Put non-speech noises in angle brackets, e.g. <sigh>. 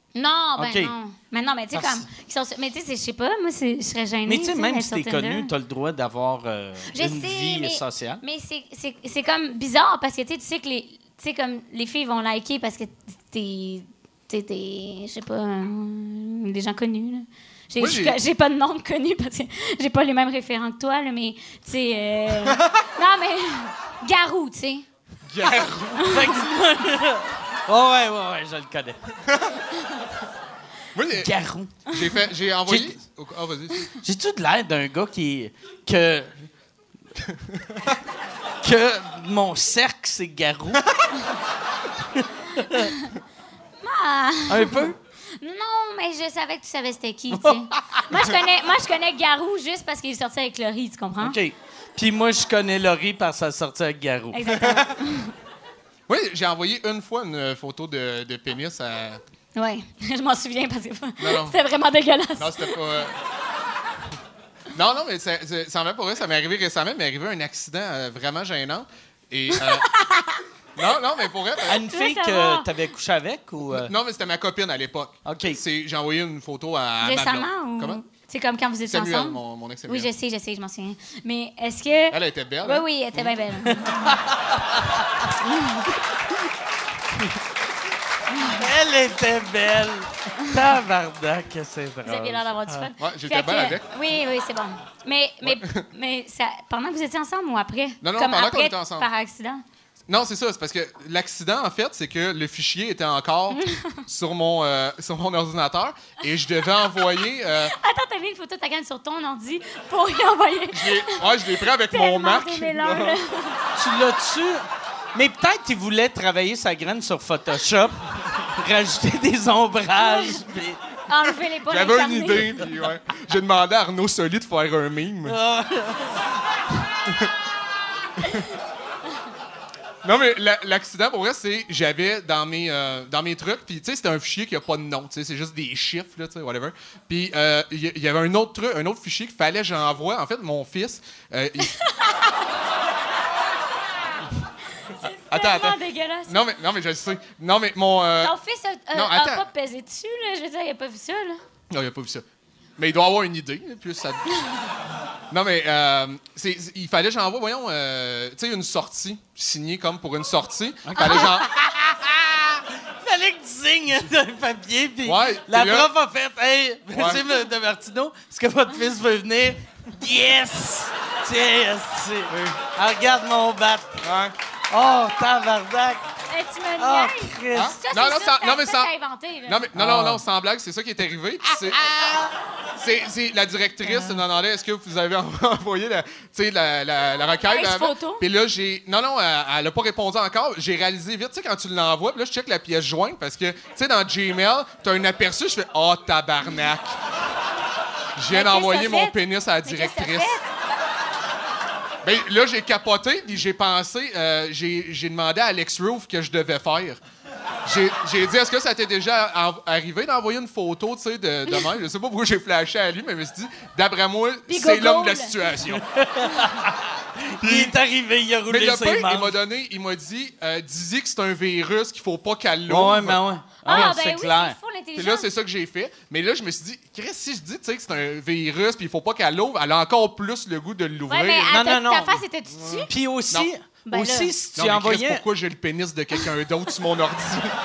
Non, ben Ok. non. Mais non, mais tu sais, Parce- comme. qui sont sur- Mais tu sais, c'est- je sais pas, moi, c'est- je serais gênée. Mais tu sais, même d'être si sur t'es Tinder. connu, t'as le droit d'avoir euh, Je une sais, vie mais- sociale. Mais c'est- c'est c'est comme bizarre parce que tu sais, tu sais que les, tu sais, comme les filles vont liker parce que t'es. t'es- t'es- Je sais pas. euh, des gens connus, là. J'ai- Moi, je- j'ai- J'ai pas de nom de connu parce que <laughs> j'ai pas les mêmes référents que toi, là, mais tu sais. euh, non, mais. <laughs> Garou, tu sais. Pierre Fait que moi, je- Ouais, <laughs> ouais, ouais, ouais, je le connais. Moi, les- Garou. j'ai fait, j'ai envoyé. J'ai- Oh, Ah, vas-y. J'ai-tu de l'air d'un gars qui. que. que mon cercle, c'est Garou? Un peu? Ah, Non, mais je savais que tu savais c'était qui, tu sais. moi, je connais, moi, je connais Garou juste parce qu'il est sorti avec Laurie, tu comprends? OK. Puis moi, je connais Laurie par sa sortie avec Garou. Exactement. Oui, j'ai envoyé une fois une photo de, de pénis à. Ouais, <laughs> je m'en souviens parce que non. c'était vraiment dégueulasse. Non, c'était pas. euh, Non, non, mais ça, ça, ça en va pour vrai, ça m'est arrivé récemment, mais arrivé un accident euh, vraiment gênant. Et. euh, non, non, mais pour vrai. parce- À une Je veux fille savoir. que t'avais couché avec ou. euh, Non, mais c'était ma copine à l'époque. OK. C'est- J'ai envoyé une photo à. à ma blonde. Récemment ou. Comment? C'est comme quand vous étiez Samuel, ensemble. mon, mon ex Oui, je sais, je sais, je m'en souviens. Mais est-ce que. Elle était belle. Oui, hein? oui, elle était bien <laughs> belle. <laughs> Elle était belle. Tabarnak, que c'est drôle. Vous aviez l'air d'avoir du fun. Ouais, j'étais Fait bien que- avec. Oui, oui, c'est bon. Mais, mais, mais ça, pendant que vous étiez ensemble ou après? Non, non, Comme pendant qu'on après, était ensemble. Par accident. Non, c'est ça. C'est parce que l'accident, en fait, c'est que le fichier <laughs> était encore sur, mon, euh, sur mon ordinateur et je devais envoyer. euh, Attends, t'as mis une photo de ta canne sur ton ordi pour y envoyer. je l'ai- ouais, je l'ai pris avec mon Tellement Mac. des mélanges, là. Tu l'as-tu? Mais peut-être qu'il voulait travailler sa graine sur Photoshop, <laughs> rajouter des ombrages. puis- Enlever les poils J'avais une incarnés. idée. puis ouais. J'ai demandé à Arnaud Soli de faire un mime. <laughs> Non, mais la- l'accident, pour vrai, c'est j'avais dans mes euh, dans mes trucs, puis tu sais, c'était un fichier qui a pas de nom, tu sais, c'est juste des chiffres, là, tu sais, whatever. Puis euh, il y, il y avait un autre truc, un autre fichier qu'il fallait que j'envoie. En fait, mon fils. euh, il- attends, Tellement attends. dégueulasse. Non, mais, non, mais je le sais. Non, mais mon. euh, Ton fils a, a- Non, a attends. pas pesé dessus, là. Je veux dire, il a pas vu ça, là. Non, il a pas vu ça. Mais il doit avoir une idée. là, Puis ça... non, mais euh, c'est- c'est- il fallait que j'envoie, voyons, euh, tu sais, une sortie, signée comme pour une sortie. Il fallait que j'en- Ah! fallait que tu signes <laughs> un papier, puis Ouais, la puis là- prof a fait « Hey, monsieur de Martino, est-ce que votre fils veut venir? »« Yes! » Tiens, esti. Ah, regarde mon bat. Ouais. Oh, tabarnak. Eh, tu me Oh, niaises. Christ. Hein? Ça, non, c'est non, sûr sans- que non, mais t'as- sans- t'as inventé, là. Non, mais, non, non, non, sans blague, c'est ça qui est arrivé. puis c'est- Ah, C'est c'est la directrice qui demandait est-ce que vous avez <laughs> envoyé la, tu sais, la, la, la requête. Nice avant? Ah, photo. Puis là, j'ai. Non, non, elle, elle a pas répondu encore. J'ai réalisé vite, tu sais, quand tu l'envoies, puis là, je check la pièce jointe parce que, tu sais, dans Gmail, t'as un aperçu, je fais Oh, tabarnak. Je viens Mais qu'est-ce d'envoyer que t'as mon fait? Ah, pénis à la Mais qu'est-ce que t'as directrice. Ben, là, j'ai capoté, puis j'ai pensé, euh, j'ai j'ai demandé à Alex Roof que je devais faire. J'ai j'ai dit, est-ce que ça t'est déjà en- arrivé d'envoyer une photo, tu sais, de, de même? Je sais pas pourquoi j'ai flashé à lui, mais je me suis dit, d'après moi, Puis c'est l'homme de la <laughs> Google. situation. Il est arrivé, il a mais roulé le ses pire, il m'a manches. donné, il m'a dit, euh, dis-y que c'est un virus, qu'il faut pas qu'elle l'ouvre. Ouais, mais ouais. Ah, Ouais, ben c'est oui, clair. c'est fou, Puis là, l'intelligence. c'est ça que j'ai fait. Mais là, je me suis dit, Chris, si je dis, tu sais, que c'est un virus, puis il faut pas qu'elle l'ouvre, elle a encore plus le goût de l'ouvrir. Ouais, mais Non, ah, ta- non, non. ta face était dessus? Puis aussi, Non. Ben aussi là. si tu Non, mais Chris, envoyais... pourquoi j'ai le pénis de quelqu'un d'autre sur mon ordi?